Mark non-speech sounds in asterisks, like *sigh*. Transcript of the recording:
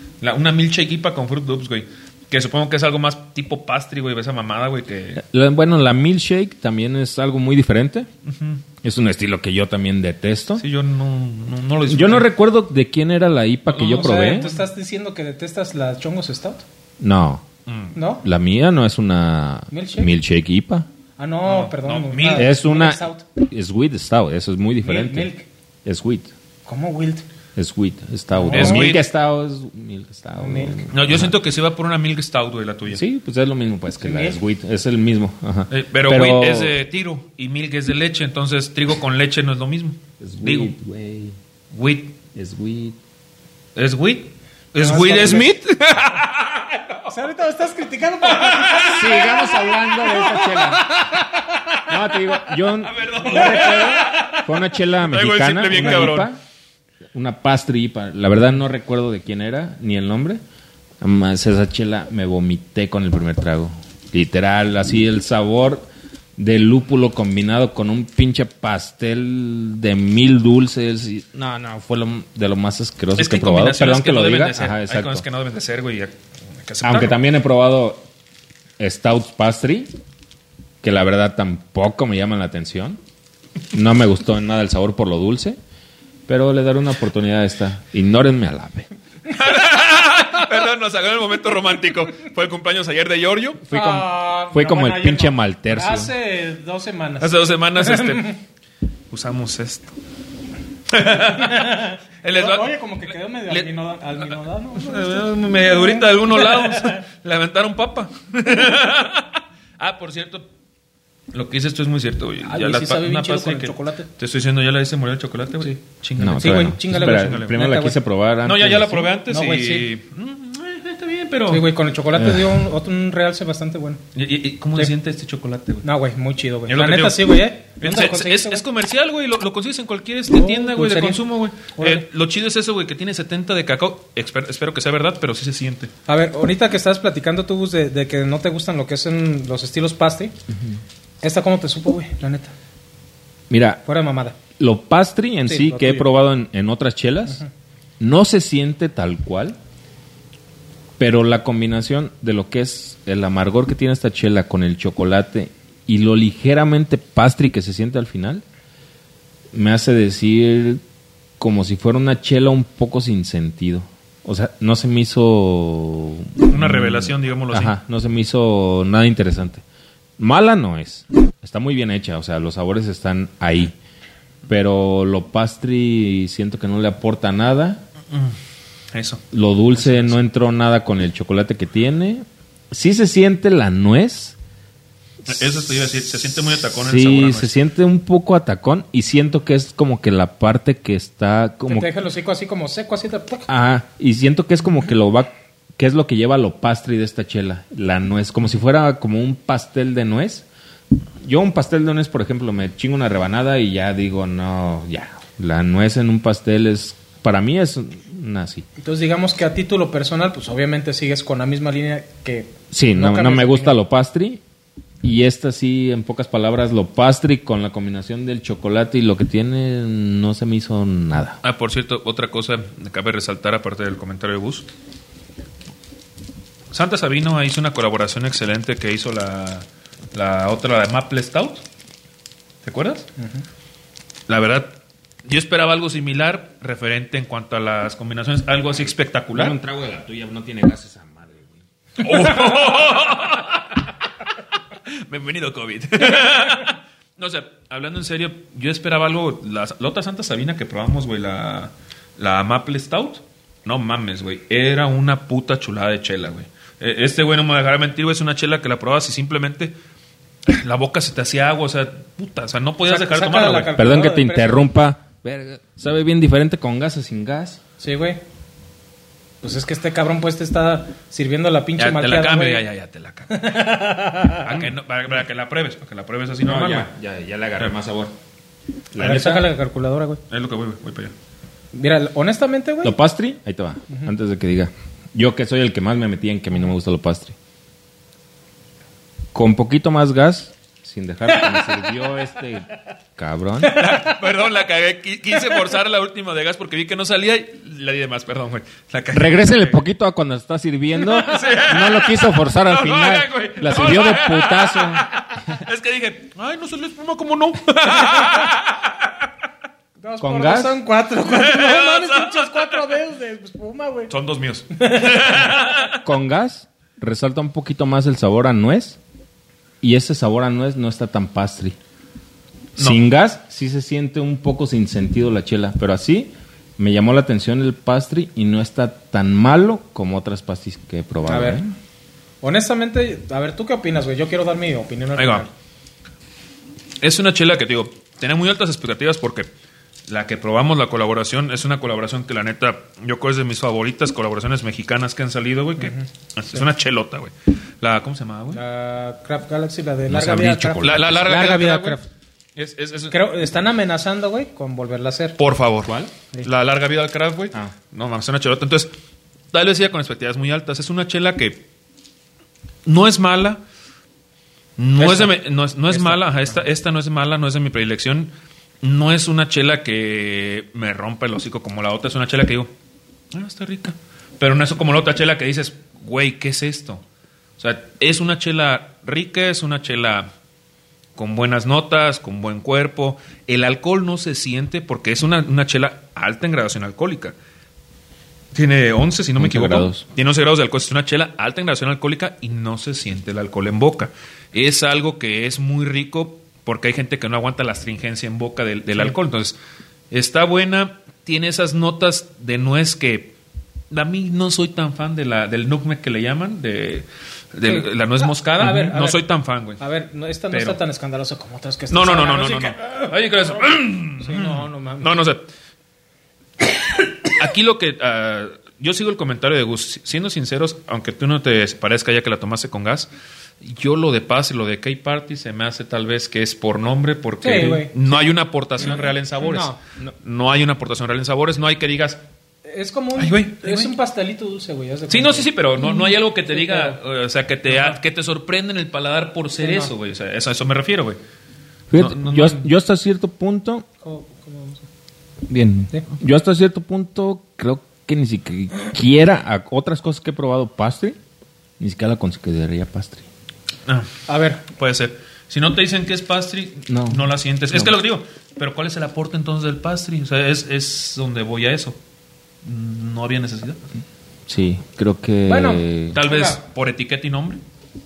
La- Una milkshake IPA con Fruit Loops, güey. Que supongo que es algo más tipo pastry, güey, esa mamada, güey, que... La- bueno, la milkshake también es algo muy diferente. Es un estilo que yo también detesto. Sí, yo no, no, no lo disfruté. yo no recuerdo de quién era la IPA que O sea, yo probé. ¿Tú estás diciendo que detestas la Chongos Stout? No, ¿No? la mía no es una ¿Milkshake? milkshake, IPA. Ah, no, No, perdón. no, ah, mil- Es una... Stout. Sweet Stout, eso es muy diferente. milk. Sweet. ¿Cómo, Wilt? Sweet No. Stout. O Milk Sweet. Stout es Milk Stout. Milk. No, yo siento que se va por una milk stout, güey, la tuya. Sí, pues es lo mismo, pues, que Sí, la milk. Sweet. Es el mismo. ajá. Eh, pero, güey, es de tiro y milk es de leche, entonces trigo con leche no es lo mismo. Es Digo, wheat, güey. wheat. Es wheat. ¿Es wheat? ¿Es No, wheat es con Smith? Pues O sea, ahorita me estás criticando por Sigamos hablando de esa chela. No, te digo, yo Ah, Perdón. fue una chela Traigo el mexicana, simple bien una cabrón. IPA, una pastry IPA. La verdad no recuerdo de quién era, ni el nombre. Más esa chela me vomité con el primer trago. Literal, así el sabor de lúpulo combinado con un pinche pastel de mil dulces. y- no, no, fue lo- de lo más asqueroso Es que que he hay probado. combinaciones Perdón que, que no lo deben diga. de ser. Ajá, Hay exacto. cosas que no deben de ser, güey. y hay que aceptarlo. Aunque también he probado Stout Pastry, que la verdad tampoco me llaman la atención. No me gustó en nada el sabor por lo dulce, pero le daré una oportunidad a esta. Ignórenme al ave. Perdón, nos agarró el momento romántico. Fue el cumpleaños ayer de Giorgio. Fui como, Ah, fui no, como bueno, el ayer pinche no. maltercio. Ah, Hace dos semanas. Hace dos semanas este, usamos esto. *laughs* El esva- Oye, como que quedó medio le- alminoda- alminodano. *laughs* Eh, Media durita de algunos lados. Le aventaron papa. *laughs* ah, por cierto. Lo que dices tú es muy cierto, güey. Ah, Ya güey, la sí pa- sabe bien una chido pasta con el que- chocolate. Te estoy diciendo, ya la hice morir el chocolate, güey. Chingale. No, Sí, todavía güey, no. chingale, Espera, güey, chingale. Primero la Neta, quise güey. probar. No, antes ya, ya de la eso. probé antes No, y. güey, sí. Mm, ay, está bien, pero. Sí, güey, con el chocolate dio un, otro- un realce bastante bueno. ¿Y- y- y ¿Cómo se siente este chocolate, güey? No, güey, muy chido, güey. Es lo La que neta digo. sí, güey, ¿eh? ¿Dónde Es, lo es- conseguiste, es- es güey? comercial, güey. Lo, lo consigues en cualquier este, Oh, tienda, güey, de dulcería. consumo, güey. Órale. Eh, lo chido es eso, güey, que tiene 70 de cacao. Esper- espero que sea verdad, pero sí se siente. A ver, ahorita que estás platicando tú, Gus, de, de que no te gustan lo que son los estilos pastry, ¿esta cómo te supo, güey? La neta. Mira, Fuera de mamada. lo pastry en Sí, sí, lo que he tuyo. probado en, en otras chelas no se siente tal cual, pero la combinación de lo que es el amargor que tiene esta chela con el chocolate y lo ligeramente pastry que se siente al final me hace decir como si fuera una chela un poco sin sentido. O sea, no se me hizo Una revelación, digámoslo así. Ajá, no se me hizo nada interesante. Mala no es. Está muy bien hecha, o sea, los sabores están ahí. Pero lo pastry siento que no le aporta nada. Eso. Lo dulce no entró nada con el chocolate que tiene. Sí se siente la nuez. Eso te iba a decir, se siente muy atacón sí, el sabor. a nuez. se siente un poco atacón y siento que es como que la parte que está Que como Ah. te deja el hocico así como seco, así de... Ajá, y siento que es como que lo va. ¿Qué es lo que lleva lo pastry de esta chela? La nuez, como si fuera como un pastel de nuez. Yo un pastel de nuez, por ejemplo, me chingo una rebanada y ya digo, no, ya. La nuez en un pastel es, para mí es una así. Entonces, digamos que a título personal, pues obviamente sigues con la misma línea que... Sí, no, no cambias me de gusta opinión. lo pastry. Y esta sí, en pocas palabras, lo pastry con la combinación del chocolate y lo que tiene, no se me hizo nada. Ah, por cierto, otra cosa que cabe resaltar aparte del comentario de Gus. Santa Sabino hizo una colaboración excelente que hizo la, la otra, la Maple Stout. ¿Te acuerdas? La verdad, yo esperaba algo similar referente en cuanto a las combinaciones, algo así espectacular. trago de la tuya, no tiene gases a madre, Bienvenido, COVID. *laughs* no sé, hablando en serio, yo esperaba algo. La, la otra Santa Sabina que probamos, güey, la, la Maple Stout. No mames, güey. Era una puta chulada de chela, güey. Eh, Este güey no me dejará mentir, güey. Es una chela que la probabas y simplemente la boca se te hacía agua. O sea, puta, o sea, no podías Saca- dejar de saca tomarla, la güey. cal- Perdón que Calculadora te de precios. interrumpa. Verga, Sabe bien diferente con gas o sin gas. Sí, güey. Pues es que este cabrón pues te está sirviendo la pinche Ya te la malteada, cambio, güey. ya, ya, ya, te la cambio. Para que, no- para- para que la pruebes, para que la pruebes así No, normal, ya, güey. ya, ya le agarré más sabor. A ver, neta- sácale la calculadora, güey. Es lo que voy, güey, voy para allá. Mira, honestamente, güey. Lo pastry, ahí te va. Antes de que diga. Yo que soy el que más me metía en que a mí no me gusta lo pastry. Con poquito más gas, sin dejar que me *laughs* sirvió este cabrón. Perdón, la cagué. Qui- Quise forzar la última de gas porque vi que no salía y la di de más. Perdón, güey. La cagué. Regrésele poquito a cuando está *laughs* sirviendo. No lo quiso forzar al No lo final. hagan, güey. La No sirvió lo de hagan. putazo. Es que dije, ay, no salió espuma, ¿cómo no? Dos ¿Con por gas? dos Son cuatro, *laughs* cuatro. No mames, pinches cuatro dedos de espuma, güey. Son dos míos. Con gas, resalta un poquito más el sabor a nuez. Y ese sabor a nuez no está tan pastry. No. Sin gas, sí se siente un poco sin sentido la chela. Pero así, me llamó la atención el pastry y no está tan malo como otras pastis que he probado. A ver. ¿eh? Honestamente, a ver, ¿tú qué opinas, güey? Yo quiero dar mi opinión. al Ahí va. final. Es una chela que, te digo, tenía muy altas expectativas porque la que probamos, la colaboración, es una colaboración que, la neta, yo creo que es de mis favoritas colaboraciones mexicanas que han salido, güey. Que es una chelota, güey. La, ¿Cómo se llamaba, güey? La Craft Galaxy, la de No larga sabría vida. Craft. chocolate. La, la larga, Larga vida güey. Craft. Es, es- es- Creo, están amenazando, güey, con volverla a hacer. Por favor. La larga vida al craft, güey. Ah. No, mames, es una chelota. Entonces, tal vez ya con expectativas muy altas. Es una chela que no es mala. Esta. No es, de mi- no es, no es Esta. Ah. mala. Ajá, Esta, esta no es mala, no es de mi predilección. No es una chela que me rompa el hocico como la otra. Es una chela que digo, ah, está rica. Pero no es como la otra chela que dices, güey, ¿qué es esto? O sea, es una chela rica, es una chela con buenas notas, con buen cuerpo. El alcohol no se siente porque es una, una chela alta en graduación alcohólica. Tiene 11, si no me 11 equivoco. grados. Tiene 11 grados de alcohol. Es una chela alta en graduación alcohólica y no se siente el alcohol en boca. Es algo que es muy rico porque hay gente que no aguanta la astringencia en boca del, del alcohol. Entonces, está buena, tiene esas notas de nuez que a mí no soy tan fan de la, del nutmeg que le llaman, de, de Sí. la nuez Ah, moscada. a ver, a no ver. Ah, soy tan fan, güey. A ver, no, esta no Pero- está tan escandalosa como otras que están. No, no, no, no, no, sacando, no. así no. Ay, ¿qué es eso? que- Sí, no, no mames. No, no sé. Aquí lo que. ah, yo sigo el comentario de Gus. Siendo sinceros, aunque tú no te parezca ya que la tomaste con gas, yo lo de Paz y lo de K-Party se me hace tal vez que es por nombre porque Sí, güey. no hay una aportación real en sabores. No, no. No hay una aportación real en sabores. No hay que digas. Es como un, Ay, güey, ay, es güey. un pastelito dulce, güey. haz de Sí, cuenta. no, sí, sí, pero no, no hay algo que te Sí, diga, eh, o sea, que te, ha- que te sorprenda en el paladar por ser Sí, no. eso, güey. O sea, eso- a eso me refiero, güey. Fíjate, No, no, yo, no. yo hasta cierto punto. ¿Cómo- cómo vamos a- Bien. Sí. Yo hasta cierto punto creo que ni siquiera a otras cosas que he probado pastry, ni siquiera la consideraría pastry. Ah. A ver, Puede ser. Si no te dicen que es pastry, no, No. la sientes. Es No. que lo que digo, pero ¿cuál es el aporte entonces del pastry? O sea, es, es donde voy a eso. Mm, No había necesidad. Sí, creo que. Bueno, Tal vez Oiga. por etiqueta y nombre.